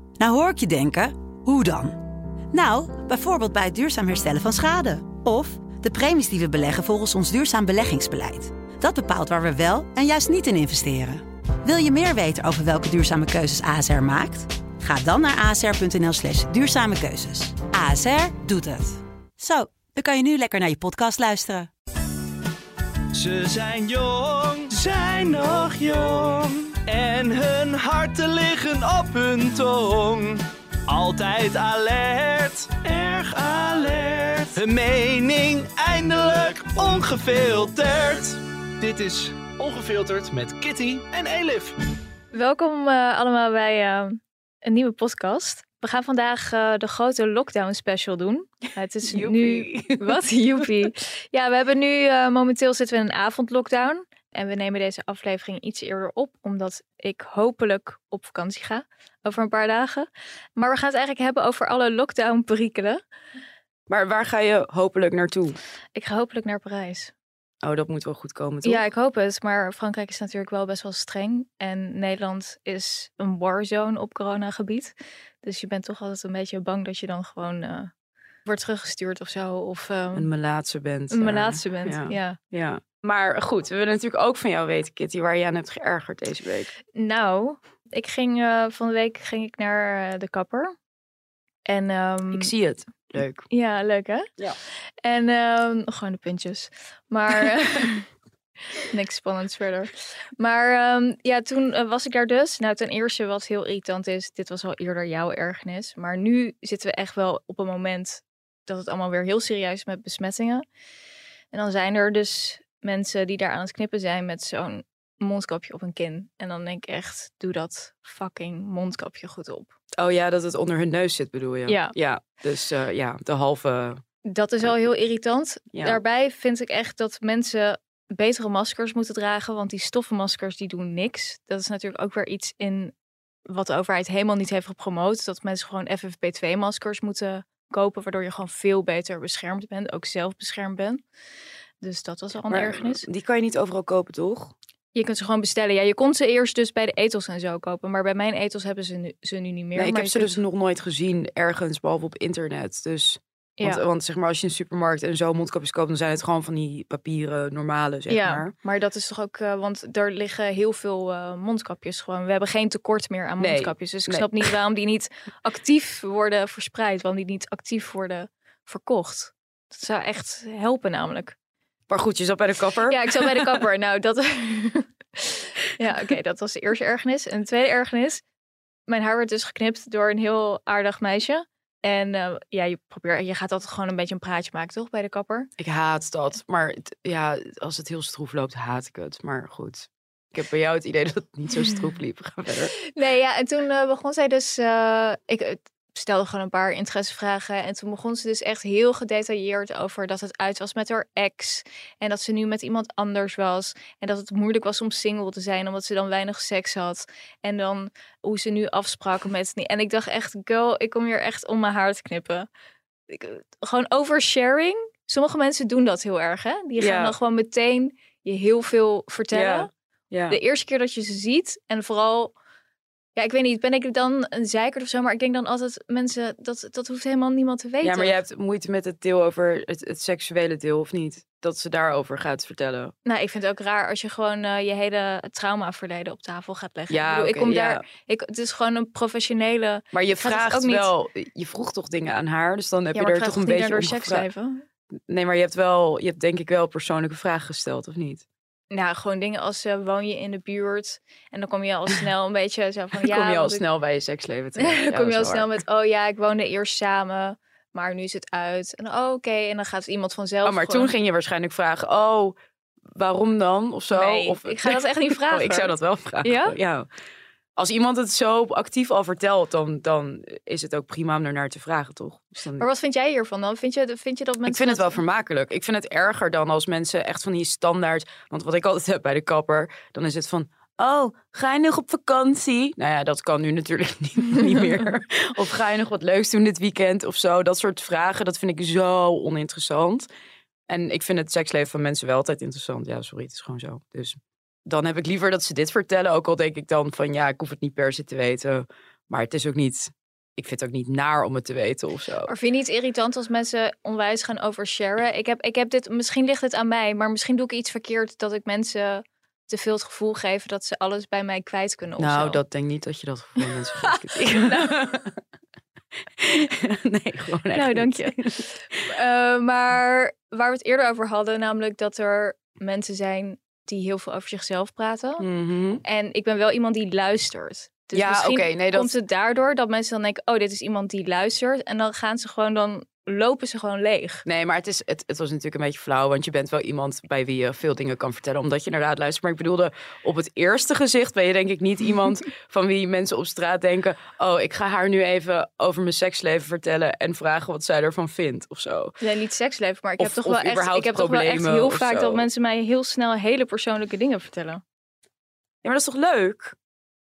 Nou hoor ik je denken, hoe dan? Nou, bijvoorbeeld bij het duurzaam herstellen van schade. Of de premies die we beleggen volgens ons duurzaam beleggingsbeleid. Dat bepaalt waar we wel en juist niet in investeren. Wil je meer weten over welke duurzame keuzes ASR maakt? Ga dan naar asr.nl slash duurzame keuzes. ASR doet het. Zo, dan kan je nu lekker naar je podcast luisteren. Ze zijn jong, zijn nog jong. En hun harten liggen op hun tong. Altijd alert, erg alert. Hun mening eindelijk ongefilterd. Dit is Ongefilterd met Kitty en Elif. Welkom eh, allemaal bij eh, een nieuwe podcast. We gaan vandaag eh, de grote lockdown special doen. het is nu. Wat? Joepie. Ja, we hebben nu. momenteel zitten we in een avondlockdown. En we nemen deze aflevering iets eerder op, omdat ik hopelijk op vakantie ga over een paar dagen. Maar we gaan het eigenlijk hebben over alle lockdown-perikelen. Maar waar ga je hopelijk naartoe? Ik ga hopelijk naar Parijs. Oh, dat moet wel goed komen, toch? Ja, ik hoop het. Maar Frankrijk is natuurlijk wel best wel streng. En Nederland is een warzone op coronagebied. Dus je bent toch altijd een beetje bang dat je dan gewoon uh, wordt teruggestuurd of zo. Of um, een melaatse bent. Een melaatse bent, ja. ja. ja. Maar goed, we willen natuurlijk ook van jou weten, Kitty, waar je aan hebt geërgerd deze week. Nou, ik ging uh, van de week ging ik naar uh, de kapper. En, um, ik zie het. Leuk. Ja, leuk hè? Ja. En um, gewoon de puntjes. Maar niks spannends verder. Maar um, ja, toen uh, was ik daar dus. Nou, ten eerste wat heel irritant is, dit was al eerder jouw ergernis. Maar nu zitten we echt wel op een moment dat het allemaal weer heel serieus is met besmettingen. En dan zijn er dus mensen die daar aan het knippen zijn met zo'n mondkapje op hun kin. En dan denk ik echt, doe dat fucking mondkapje goed op. Oh ja, dat het onder hun neus zit bedoel je? Ja. Ja, dus uh, ja, de halve... Dat is al heel irritant. Ja. Daarbij vind ik echt dat mensen betere maskers moeten dragen, want die stoffenmaskers die doen niks. Dat is natuurlijk ook weer iets in wat de overheid helemaal niet heeft gepromoot. Dat mensen gewoon FFP2-maskers moeten kopen, waardoor je gewoon veel beter beschermd bent, ook zelf beschermd bent. Dus dat was al een maar, ergernis. Die kan je niet overal kopen, toch? Je kunt ze gewoon bestellen. Ja, je kon ze eerst dus bij de etels en zo kopen. Maar bij mijn etels hebben ze nu, ze nu niet meer. Nee, ik heb ze kunt... dus nog nooit gezien ergens, behalve op internet. Dus, want, want, zeg maar, als je in een supermarkt en zo mondkapjes koopt, dan zijn het gewoon van die papieren normale, zeg ja, maar. maar dat is toch ook, uh, want er liggen heel veel uh, mondkapjes gewoon. We hebben geen tekort meer aan mondkapjes. Nee, dus ik nee. snap niet waarom die niet actief worden verspreid, waarom die niet actief worden verkocht. Dat zou echt helpen namelijk. Maar goed, je zat bij de kapper. Ja, ik zat bij de kapper. nou, dat. ja, oké, okay, dat was de eerste ergernis. En de tweede ergernis. Mijn haar werd dus geknipt door een heel aardig meisje. En uh, ja, je, probeert, je gaat altijd gewoon een beetje een praatje maken, toch, bij de kapper? Ik haat dat. Maar het, ja, als het heel stroef loopt, haat ik het. Maar goed. Ik heb bij jou het idee dat het niet zo stroef liep. Verder. Nee, ja, en toen uh, begon zij dus... Uh, ik, stelde gewoon een paar interessevragen. En toen begon ze dus echt heel gedetailleerd over dat het uit was met haar ex. En dat ze nu met iemand anders was. En dat het moeilijk was om single te zijn, omdat ze dan weinig seks had. En dan hoe ze nu afspraken met. En ik dacht echt, girl, ik kom hier echt om mijn haar te knippen. Ik, gewoon oversharing. Sommige mensen doen dat heel erg, hè? Die gaan dan gewoon meteen je heel veel vertellen. De eerste keer dat je ze ziet. En vooral ja, ik weet niet, ben ik dan een zeikert of zo? Maar ik denk dan altijd, mensen, dat, dat hoeft helemaal niemand te weten. Ja, maar je hebt moeite met het deel over het, het seksuele deel, of niet? Dat ze daarover gaat vertellen. Nou, ik vind het ook raar als je gewoon uh, je hele traumaverleden op tafel gaat leggen. Ja, ik, bedoel, okay, ik kom ja. daar, ik, het is gewoon een professionele... Maar je vraagt ook niet- wel, je vroeg toch dingen aan haar, dus dan heb ja, je er toch een niet beetje door seks. Nee, maar je hebt wel, je hebt denk ik wel persoonlijke vragen gesteld, of niet? Nou, gewoon dingen als uh, woon je in de buurt? En dan kom je al snel een beetje zo van... Dan ja, kom je al ik- snel bij je seksleven dan terecht. Ja, kom je al snel met, oh ja, ik woonde eerst samen, maar nu is het uit. En oh, oké, en dan gaat iemand vanzelf Oh, maar gewoon- toen ging je waarschijnlijk vragen, oh, waarom dan? Of zo? Nee, of, ik ga dat echt niet Oh, vragen. ik zou dat wel vragen. Ja? Als iemand het zo actief al vertelt, dan, dan is het ook prima om er naar te vragen, toch? Dus dan... Maar wat vind jij hiervan dan? Vind je, vind je dat mensen... Ik vind het wel vermakelijk. Ik vind het erger dan als mensen echt van die standaard. Want wat ik altijd heb bij de kapper, dan is het van. Oh, ga je nog op vakantie? Nou ja, dat kan nu natuurlijk niet, niet meer. Of ga je nog wat leuks doen dit weekend of zo? Dat soort vragen, dat vind ik zo oninteressant. En ik vind het seksleven van mensen wel altijd interessant. Ja, sorry, het is gewoon zo. Dus dan heb ik liever dat ze dit vertellen. Ook al denk ik dan van ja, ik hoef het niet per se te weten. Maar het is ook niet, ik vind het ook niet naar om het te weten of zo. Maar vind je niet irritant als mensen onwijs gaan oversharen? Ik heb, ik heb dit, misschien ligt het aan mij, maar misschien doe ik iets verkeerd dat ik mensen te veel het gevoel geef dat ze alles bij mij kwijt kunnen. Of Nou, zo. dat denk niet dat je dat gevoel mensen geeft. nee, gewoon echt Nou, dank je. Eh, maar waar we het eerder over hadden, namelijk dat er mensen zijn die heel veel over zichzelf praten. Mhm. En ik ben wel iemand die luistert. Dus Ja, misschien oké, nee, dat- komt het daardoor dat mensen dan denken, oh, dit is iemand die luistert. En dan gaan ze gewoon, dan lopen ze gewoon leeg. Nee, maar het, is, het, het was natuurlijk een beetje flauw, want je bent wel iemand bij wie je veel dingen kan vertellen, omdat je inderdaad luistert. Maar ik bedoelde, op het eerste gezicht ben je denk ik niet iemand van wie mensen op straat denken, oh, ik ga haar nu even over mijn seksleven vertellen en vragen wat zij ervan vindt of zo. Nee, niet seksleven, maar ik Of- heb toch wel echt, ik heb toch wel echt heel vaak zo. dat mensen mij heel snel hele persoonlijke dingen vertellen. Ja, maar dat is toch leuk?